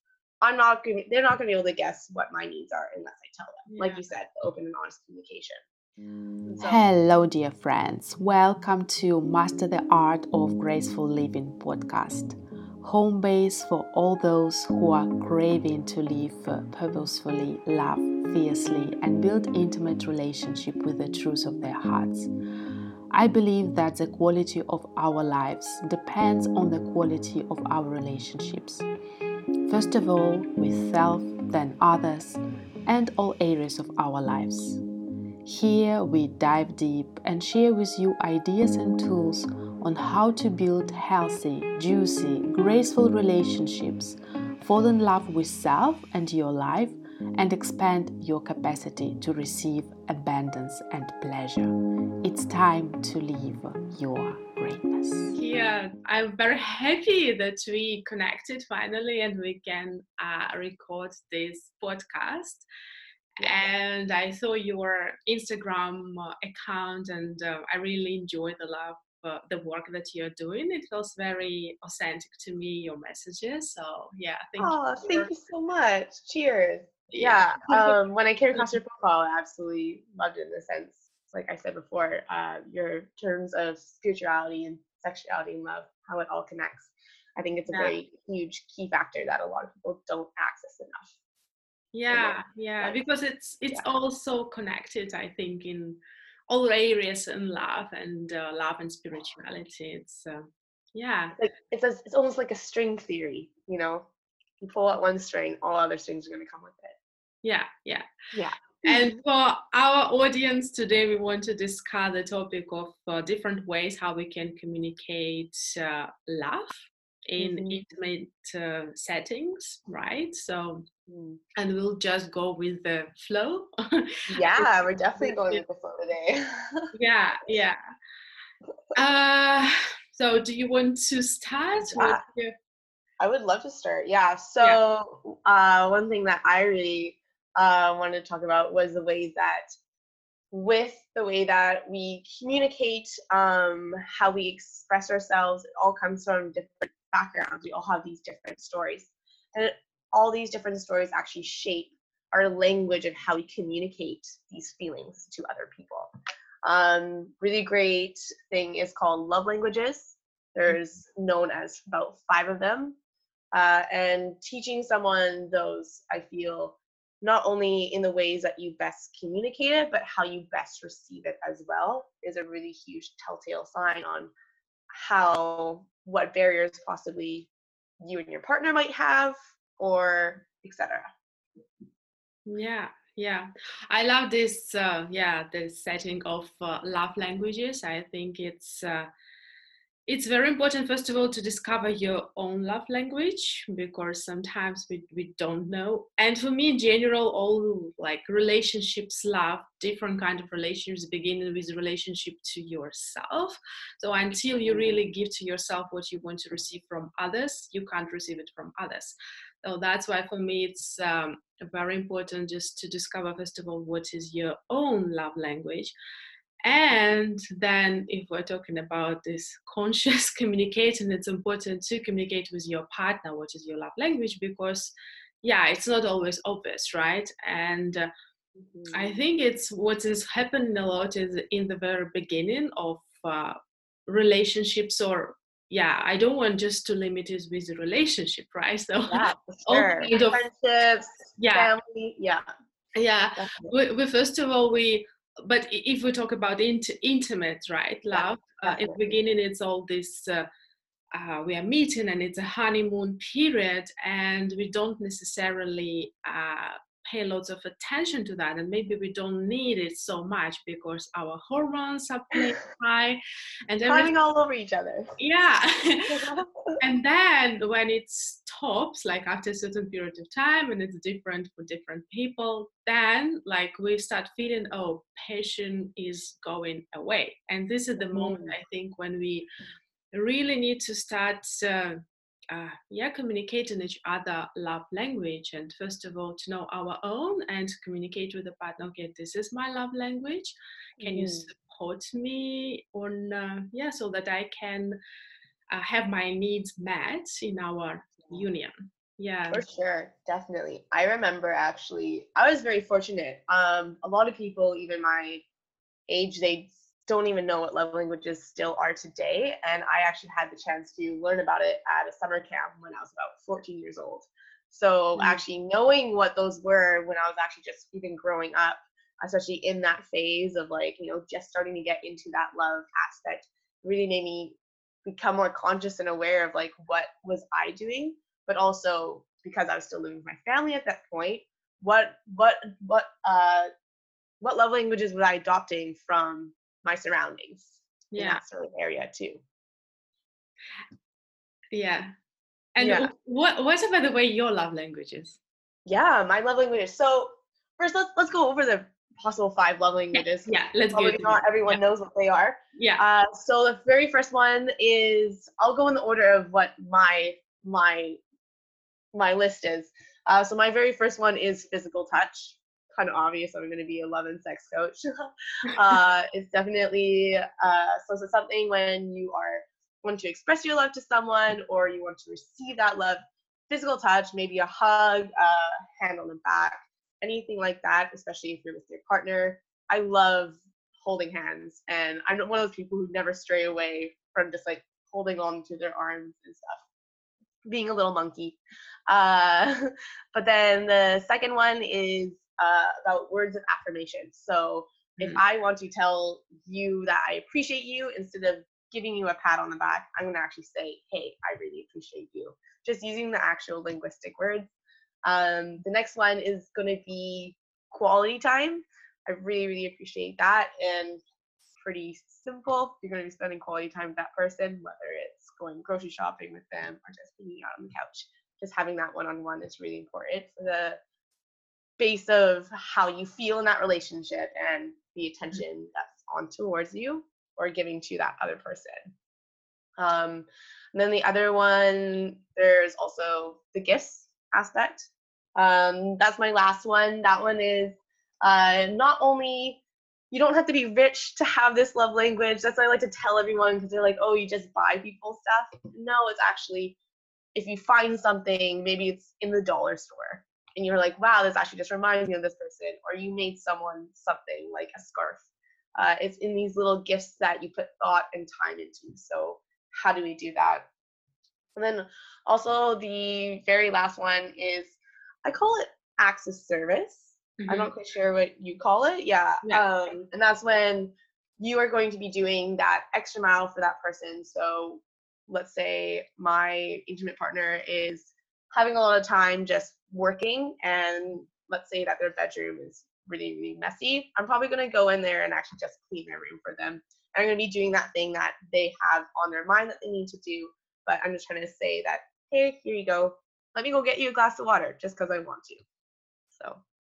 i'm not going they're not going to be able to guess what my needs are unless i tell them yeah. like you said open and honest communication so. Hello, dear friends. Welcome to Master the Art of Graceful Living podcast home base for all those who are craving to live purposefully, love fiercely, and build intimate relationship with the truth of their hearts. I believe that the quality of our lives depends on the quality of our relationships. First of all, with self, then others, and all areas of our lives. Here we dive deep and share with you ideas and tools on how to build healthy, juicy, graceful relationships, fall in love with self and your life, and expand your capacity to receive abundance and pleasure. It's time to live your greatness. Yeah, I'm very happy that we connected finally and we can uh, record this podcast and I saw your Instagram account, and uh, I really enjoy the love, uh, the work that you're doing. It feels very authentic to me. Your messages, so yeah. Thank oh, you thank you so much. Cheers. Yeah. yeah. um, when I came across your profile, I absolutely loved it in the sense, like I said before, uh, your terms of spirituality and sexuality and love, how it all connects. I think it's a yeah. very huge key factor that a lot of people don't access enough yeah yeah because it's it's yeah. also connected i think in all areas in love and uh, love and spirituality. It's uh, yeah. Like it's a, it's almost like a string theory you know? You pull out one string all other strings are going to come with it. Yeah yeah. Yeah. And for our audience today we want to discuss the topic of uh, different ways how we can communicate uh, love in mm-hmm. intimate uh, settings, right? So, mm. and we'll just go with the flow. yeah, we're definitely going with the flow today. yeah, yeah. Uh, so, do you want to start? Yeah. Your... I would love to start. Yeah. So, yeah. Uh, one thing that I really uh, wanted to talk about was the ways that with the way that we communicate, um, how we express ourselves, it all comes from different backgrounds. We all have these different stories. And all these different stories actually shape our language and how we communicate these feelings to other people. Um, really great thing is called love languages. There's known as about five of them. Uh, and teaching someone those, I feel, not only in the ways that you best communicate it, but how you best receive it as well, is a really huge telltale sign on how what barriers possibly you and your partner might have or etc yeah yeah. I love this uh, yeah the setting of uh, love languages. I think it's uh, it's very important first of all to discover your own love language because sometimes we, we don't know. And for me in general all like relationships love different kind of relationships beginning with relationship to yourself. So until you really give to yourself what you want to receive from others you can't receive it from others. So that's why for me it's um, very important just to discover first of all what is your own love language and then, if we're talking about this conscious communication, it's important to communicate with your partner what is your love language because, yeah, it's not always obvious, right? And uh, mm-hmm. I think it's what is happening a lot is in the very beginning of uh, relationships or yeah, I don't want just to limit it with the relationship, right? So yeah, sure. friendships, yeah, family, yeah, yeah. We, we, first of all we but if we talk about int- intimate right love uh, in the beginning it's all this uh, uh, we are meeting and it's a honeymoon period and we don't necessarily uh, pay lots of attention to that and maybe we don't need it so much because our hormones are playing high and everything all over each other. Yeah. And then when it stops like after a certain period of time and it's different for different people then like we start feeling oh passion is going away. And this is the moment mm. i think when we really need to start uh, uh, yeah communicate in each other love language and first of all to know our own and communicate with the partner okay this is my love language. Can mm. you support me on uh, yeah so that i can uh, have my needs met in our union. Yeah. For sure definitely. I remember actually i was very fortunate. Um a lot of people even my age they don't even know what love languages still are today. And I actually had the chance to learn about it at a summer camp when I was about 14 years old. So mm-hmm. actually knowing what those were when I was actually just even growing up, especially in that phase of like, you know, just starting to get into that love aspect, really made me become more conscious and aware of like what was I doing, but also because I was still living with my family at that point, what what what uh what love languages was I adopting from my surroundings yeah. in that sort of area too. Yeah. And yeah. what what about the way your love languages? Yeah, my love languages. So first let's let's go over the possible five love languages. Yeah, yeah let's Probably not everyone yeah. knows what they are. Yeah. Uh, so the very first one is I'll go in the order of what my my my list is. Uh, so my very first one is physical touch kind of obvious I'm going to be a love and sex coach. uh, it's definitely uh, so something when you are want to express your love to someone or you want to receive that love, physical touch, maybe a hug, a hand on the back, anything like that, especially if you're with your partner. I love holding hands, and I'm one of those people who never stray away from just like holding on to their arms and stuff being a little monkey. Uh, but then the second one is uh, about words of affirmation. So if mm. I want to tell you that I appreciate you instead of giving you a pat on the back, I'm going to actually say, hey, I really appreciate you. Just using the actual linguistic words. Um, the next one is going to be quality time. I really, really appreciate that. And pretty simple. You're going to be spending quality time with that person, whether it's going grocery shopping with them or just being out on the couch. Just having that one on one is really important for the base of how you feel in that relationship and the attention that's on towards you or giving to that other person. Um, and then the other one, there's also the gifts aspect. Um, that's my last one. That one is uh, not only you don't have to be rich to have this love language. That's what I like to tell everyone because they're like, oh, you just buy people stuff. No, it's actually if you find something, maybe it's in the dollar store and you're like, wow, this actually just reminds me of this person, or you made someone something like a scarf. Uh, it's in these little gifts that you put thought and time into. So, how do we do that? And then also, the very last one is I call it acts of service. Mm-hmm. I'm not quite sure what you call it. Yeah. yeah. Um, and that's when you are going to be doing that extra mile for that person. So, let's say my intimate partner is having a lot of time just working and let's say that their bedroom is really, really messy, I'm probably going to go in there and actually just clean their room for them. And I'm going to be doing that thing that they have on their mind that they need to do. But I'm just trying to say that, hey, here you go. Let me go get you a glass of water just because I want to. So,